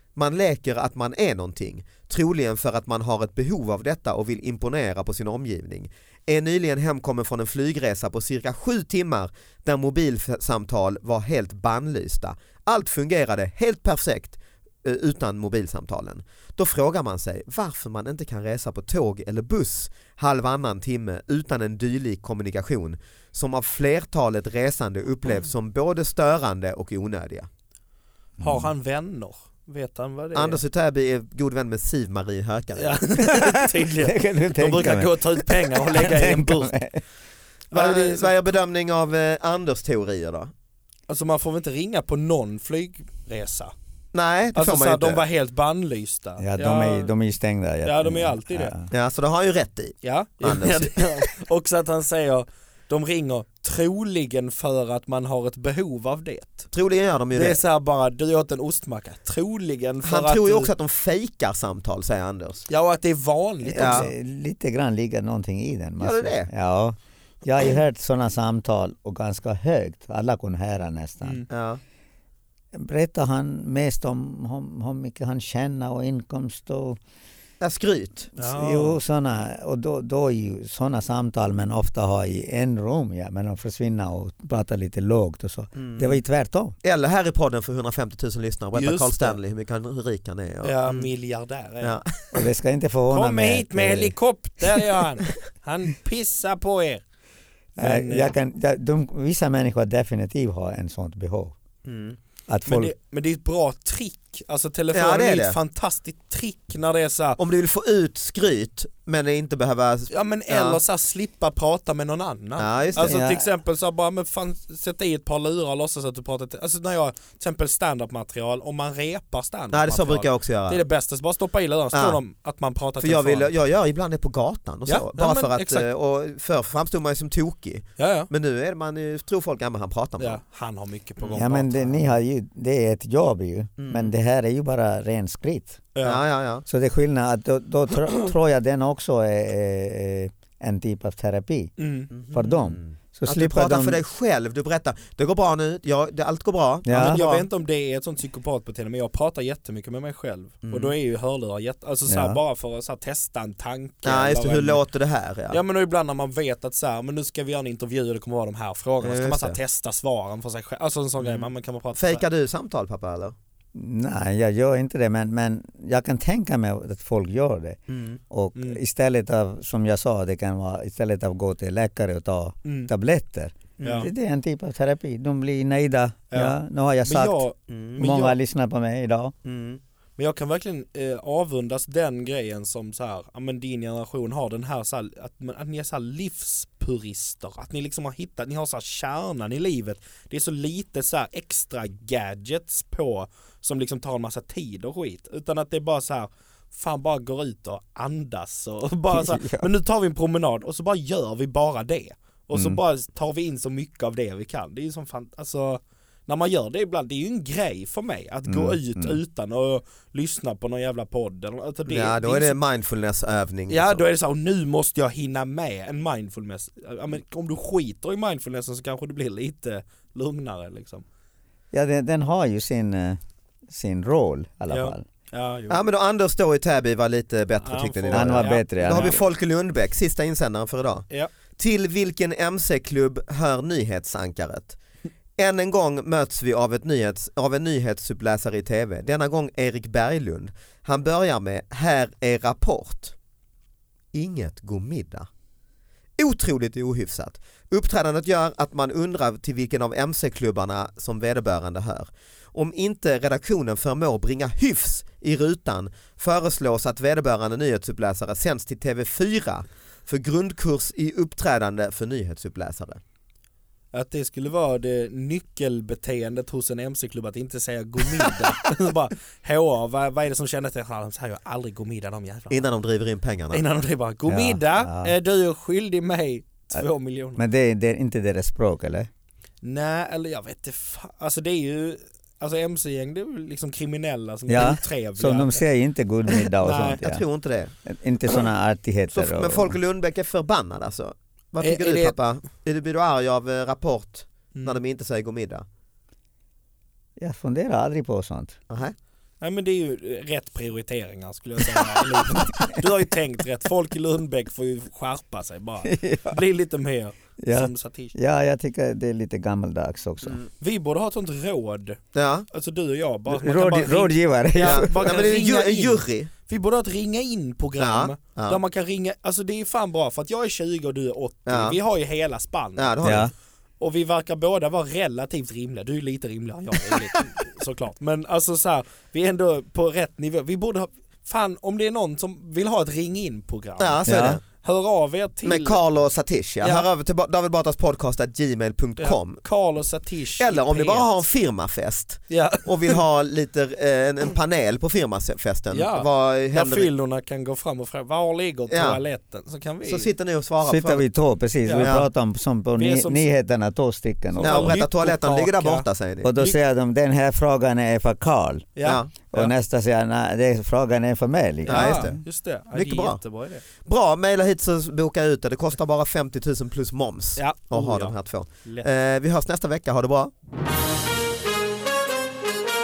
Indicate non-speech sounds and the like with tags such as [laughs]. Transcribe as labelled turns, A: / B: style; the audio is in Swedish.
A: Man leker att man är någonting, troligen för att man har ett behov av detta och vill imponera på sin omgivning. Är nyligen hemkommen från en flygresa på cirka sju timmar där mobilsamtal var helt bannlysta. Allt fungerade helt perfekt eh, utan mobilsamtalen. Då frågar man sig varför man inte kan resa på tåg eller buss halvannan timme utan en dylik kommunikation som av flertalet resande upplevs som både störande och onödiga.
B: Har han vänner? Vet han vad det är?
A: Mm. Anders Utäby är god vän med Siv-Marie Hökare.
B: Ja, [laughs] tydligen.
C: Det kan du
B: De
C: tänka
B: brukar
C: mig. [laughs]
B: gå och ta ut pengar och lägga i en bur.
A: Vad, är, vad är er bedömning av eh, Anders teorier då?
B: Alltså man får väl inte ringa på någon flygresa?
A: Nej, det
B: Alltså
A: får
B: så
A: man ju
B: här,
A: inte.
B: de var helt bannlysta.
C: Ja, de är, de är ju stängda.
B: Ja, de är ju alltid det.
A: Ja, så det har han ju rätt i.
B: ja. [laughs] ja.
A: Anders.
B: Också att han säger, de ringer troligen för att man har ett behov av det.
A: Troligen gör de ju
B: Det är
A: det.
B: så här bara, du åt en ostmacka, troligen för
A: Han
B: att
A: tror ju
B: du-
A: också att de fejkar samtal, säger Anders.
B: Ja och att det är vanligt
A: Ja.
B: också.
C: Det- Lite grann ligger någonting i den.
A: Gör det det?
C: Ja. Jag har ju hört sådana samtal och ganska högt. Alla kunde höra nästan.
B: Mm.
A: Ja.
C: Berättar han mest om om- hur mycket han tjänar och inkomst och
A: Ja, skryt.
B: Ja.
C: Jo, såna, och då, då är ju sådana samtal man ofta har i en rum, ja, men de försvinner och pratar lite lågt och så.
A: Mm.
C: Det var ju tvärtom.
A: Eller här i podden för 150 000 lyssnare, berätta
B: Just
A: Carl
B: det.
A: Stanley hur mycket han, hur rik han är. Och,
B: Ja, miljardär är
A: Mm. ja.
C: Och det ska inte förvåna
B: Kom
C: mig.
B: hit
C: att,
B: med
C: eh,
A: [laughs]
B: helikopter gör han. Han pissar på er. Men,
C: eh, jag kan, jag, de, vissa människor definitivt har en sånt behov.
A: Mm.
C: Att
B: Men
C: folk,
B: det, men det är ett bra trick. Alltså telefonen
A: Ja, det är
B: är,
A: det.
B: ett fantastiskt trick när det är så här,
A: Om du vill få ut skryt men inte behöva...
B: ja men
A: Ja.
B: eller så här, slippa prata med någon annan.
A: Ja, just det.
B: Alltså
C: Ja.
B: till exempel så här, bara, men fan, sätta i ett par lurar och låtsas att du pratar, till, alltså när jag, till exempel stand-up material, om man repar stand-up
A: Nej, det så
B: material,
A: brukar jag också göra.
B: det är det bästa, så bara stoppa i lurarna, så
A: Ja.
B: tror de att man pratar
A: För jag, vill,
B: telefonen.
A: jag gör ibland det på gatan och så.
B: Ja, ja,
A: bara
B: men
A: för att,
B: exakt.
A: eh, och förr framstod man ju som tokig.
B: Ja, ja.
A: Men nu är man ju, tror folk, ja men han pratar med
B: ja,
A: ja.
B: han har mycket på gång.
C: ja, men det,
B: bara.
C: ni har ju, det är ett jobb ju,
A: Mm.
C: men det här är ju bara ren skryt.
B: Mm. ja.
A: Ja, ja, ja.
C: Så det är skillnad, att då, då
A: [clears throat]
C: tr- tror jag den också är, är, är en typ av terapi
B: Mm.
C: för dem. Så
A: Att du
C: slipper
A: pratar
C: de-
A: för dig själv, du berättar, det går bra nu, ja, det, allt går bra.
C: Ja.
A: Allt
B: Men
A: är
B: Alltså, jag
A: bra.
B: vet inte om det är ett sånt psykopatbeteende men jag pratar jättemycket med mig själv och då är ju hörlurar jätte, alltså så här,
C: Mm. Ja.
B: bara för att så här, testa en tanke.
A: Ja, just det,
B: eller
A: hur
B: en-
A: låter det här? Ja.
B: Ja men och ibland när man vet att så här, men nu ska vi göra en intervju och det kommer vara de här frågorna, så
A: Just
B: kan man så här,
A: det.
B: testa svaren för sig själv, alltså en sån
C: Mm.
B: grej, man man kan bara prata så här.
A: Fejkar du samtal pappa eller?
C: Nej, jag gör inte det, men, men jag kan tänka mig att folk gör det. Och
B: Mm.
C: istället av, som jag sa, det kan vara istället av att gå till läkare och ta
B: Mm.
C: tabletter.
B: Ja.
C: Det, det är en typ av terapi. De blir nöjda.
B: Ja.
C: Ja. nu har jag
B: Men
C: sagt,
B: jag, men
C: många
B: jag- Mm.
C: lyssnar på mig idag.
B: men jag kan verkligen eh, avundas den grejen som så här, ja men din generation har den här, så här att, men att ni är så här livspurister, att ni liksom har hittat, ni har så här kärnan i livet. Det är så lite så här extra gadgets på som liksom tar en massa tid och skit, utan att det är bara så här Fan bara går ut och andas och [laughs] bara så här,
C: Ja.
B: men nu tar vi en promenad och så bara gör vi bara det. Och så bara tar vi in så mycket av det vi kan. Det är ju som fan, alltså när man gör det ibland, det är ju en grej för mig att gå
C: Mm,
B: ut
C: mm.
B: utan att lyssna på någon jävla podd. eller- Alltså det,
A: ja, då
B: det
A: är
B: så-
A: det mindfulnessövning.
B: Ja
A: liksom.
B: då är det så här, och nu måste jag hinna med en mindfulness. Ja, men om du skiter i mindfulnessen så kanske det blir lite lugnare liksom.
C: Ja, den, den har ju sin, eh, sin roll i alla
B: Ja.
C: fall.
B: Ja, jo.
A: ja men då Anders då i Täby var lite bättre
B: Ja,
A: tyckte ni
B: får-
A: då?
C: Han var
B: Ja.
C: bättre.
A: Då
C: Han
A: har vi
C: var.
A: Folke Lundbäck, sista insändaren för idag.
B: Ja.
A: Till vilken MC-klubb hör nyhetsankaret? Än en gång möts vi av, ett nyhets, av en nyhetsuppläsare i TV, denna gång Erik Berglund. Han börjar med “Här är Rapport”. Inget god middag. Otroligt ohyfsat. Uppträdandet gör att man undrar till vilken av MC-klubbarna som vederbörande hör. Om inte redaktionen förmår bringa hyfs i rutan föreslås att vederbörande nyhetsuppläsare sänds till TV4 för grundkurs i uppträdande för nyhetsuppläsare.
B: Att det skulle vara det nyckelbeteendet hos en MC-klubb att inte säga god
C: [laughs]
B: middag. [laughs] bara, HR, vad, vad är det som kännetecknar? De säger ju aldrig god middag de jävlarna.
A: Innan de driver in pengarna.
B: Innan de bara, god
C: Ja,
B: middag,
C: ja.
B: eh, du är skyldig mig två miljoner.
C: Men det, det är inte deras språk eller?
B: Nej, eller jag vet inte fan. Alltså det är ju, alltså MC-gäng det är väl liksom kriminella som är
C: Ja,
B: otrevliga.
C: Så de säger inte god middag och
B: Nej,
C: sånt.
A: Jag
C: Ja.
A: tror inte det.
C: Inte sådana
A: Så,
C: artigheter.
A: men
C: och-
A: Folke Lundbäck är förbannad alltså. Vad
B: Är-
A: tycker
B: är
A: du
B: det-
A: pappa? Är du, blir du arg av eh, Rapport
B: Mm.
A: när de inte säger god middag?
C: Jag funderar aldrig på sånt.
A: Nähä.
B: Nej men det är ju rätt prioriteringar skulle jag säga.
C: [laughs]
B: du har ju tänkt rätt. Folk i Lundbäck får ju skärpa sig bara.
C: [laughs]
B: Bli lite mer
C: Ja.
B: som Satish.
C: ja, jag tycker det är lite gammaldags också.
A: Mm.
B: Vi borde ha ett sånt råd.
A: Ja.
B: Alltså du och jag. Bara, man kan
C: Råd,
B: bara ringa,
C: rådgivare.
A: Ja.
B: bara
A: Nej, men det är en
B: ringa
A: ju- en
B: in.
A: jury.
B: vi borde ha ett ringa in program.
A: Ja,
B: Där
A: ja.
B: man kan ringa, alltså det är fan bra för att jag är 20 och du är 80.
A: Ja.
B: Vi har ju hela spannet.
A: ja, det har
C: Ja.
A: du.
B: Och vi verkar båda vara relativt rimliga. Du är lite rimligare än jag är lite,
A: [laughs]
B: såklart. Men alltså så här, vi är ändå på rätt nivå. Vi borde ha, fan om det är någon som vill ha ett ring in program.
A: Ja, så
C: Ja.
A: är det.
B: Hör av er till
A: Med Carl och Satish ja.
B: Ja.
A: Hör över till ba- David Batras podcast at gmail.com.
B: Carl och Satish.
A: Eller om
B: i
A: ni bara
B: P1.
A: har en firmafest
B: Ja,
A: och vill ha lite, eh, en, en panel på firmafesten.
B: Ja.
A: Vad [laughs]
B: där
A: händer i-
B: fyllorna kan gå fram och fråga var ligger
A: Ja.
B: toaletten? Så kan vi...
A: Så sitter ni och svarar på
C: Sitter vi två, precis. Vi
A: Ja.
C: pratar om som på
B: Vi är
C: ni,
B: som-
C: nyheterna, två stycken. Och,
A: Ja, och berätta
B: Lyckokaka.
A: toaletten ligger där borta säger ni.
C: och då säger de den här frågan är för Karl.
B: ja.
C: Och
B: Ja.
C: nästa säger nej, det, frågan är för mig. Liksom.
A: Ja, just det.
B: Just det. Ja,
A: Mycket
B: det är
A: bra.
B: Jättebra idé.
A: Bra, mejla hit så bokar jag ut det. Det kostar bara 50 000 plus moms
B: Ja.
A: att ha
B: Oh,
A: de
B: ja.
A: här två.
B: Lätt.
A: Eh, vi hörs nästa vecka, ha det bra.